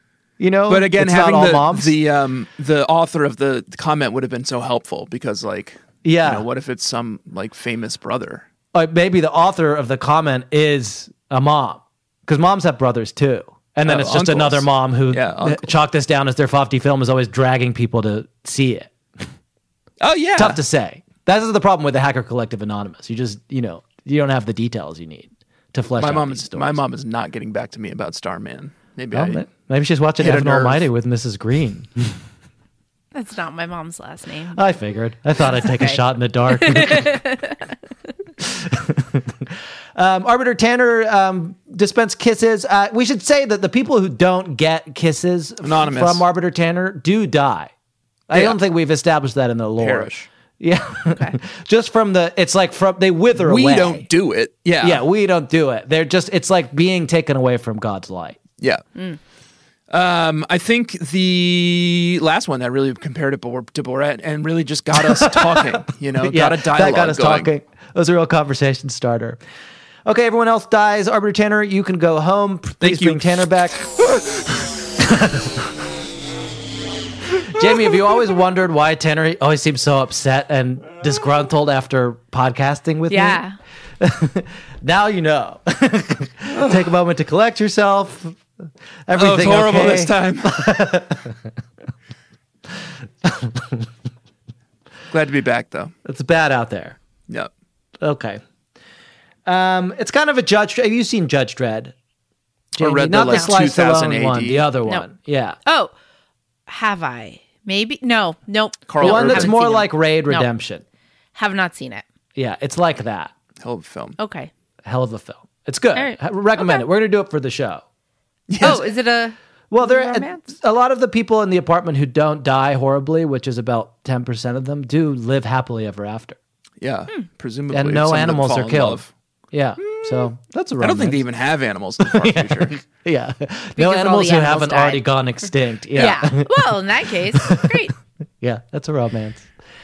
You know, but again, It's not having all the moms. the um the author of the comment would have been so helpful because like Yeah. you know, what if it's some like famous brother? or maybe the author of the comment is a mom because moms have brothers too and then Oh, it's just uncles. another mom who Yeah, uh, uncle. chalked this down as their fofty film is always dragging people to see it Oh yeah, tough to say that's the problem with the hacker collective anonymous you just you know you don't have the details you need to flesh my out mom these is stories. my mom is not getting back to me about Starman. Maybe Oh, I, ma- maybe she's watching hit a Evan nerve. Almighty with Mrs. Green. That's not my mom's last name. I figured. I thought I'd take a Okay. shot in the dark. um, Arbiter Tanner um, dispense kisses. Uh, we should say that the people who don't get kisses f- Anonymous. from Arbiter Tanner do die. I Yeah. don't think we've established that in the lore. perish. Yeah, just from the it's like from they wither We away. don't do it. Yeah, Yeah, we don't do it. They're just it's like being taken away from God's light. Yeah. Um, I think the last one that really compared it Bor- to Borat and really just got us talking, you know, yeah, got a that dialogue got us going. talking. It was a real conversation starter. Okay, everyone else dies. Arbiter Tanner, you can go home. Please you. bring Tanner back. Jamie, have you always wondered why Tanner always seems so upset and disgruntled after podcasting with Yeah. me? now you know. Take a moment to collect yourself. Oh, it's Everything horrible okay? this time. Glad to be back though. It's bad out there. Yep. Okay. Um, it's kind of a Judge. Have you seen Judge Dredd? Jamie, read the, not like, the Slice 2000 Alone one, AD. the other one. Yeah, Oh, have I? Maybe no, nope. Carl the Nope, one that's haven't more seen it. like Raid No. Redemption. Have not seen it. Yeah, it's like that. Hell of a film. Okay. Hell of a film. It's good. All right. I recommend Okay. it. We're gonna do it for the show. Oh, is it a? Well, there a, romance? a lot of the people in the apartment who don't die horribly, which is about ten percent of them, do live happily ever after. Yeah, presumably. Hmm. And if no someone would animals fall are in killed. love. Mm. Yeah. So that's a I don't think romance. they even have animals in the far future. Yeah. all no the animals who animals haven't died. already gone extinct. Yeah. Yeah. Well, in that case, great. yeah. That's a romance.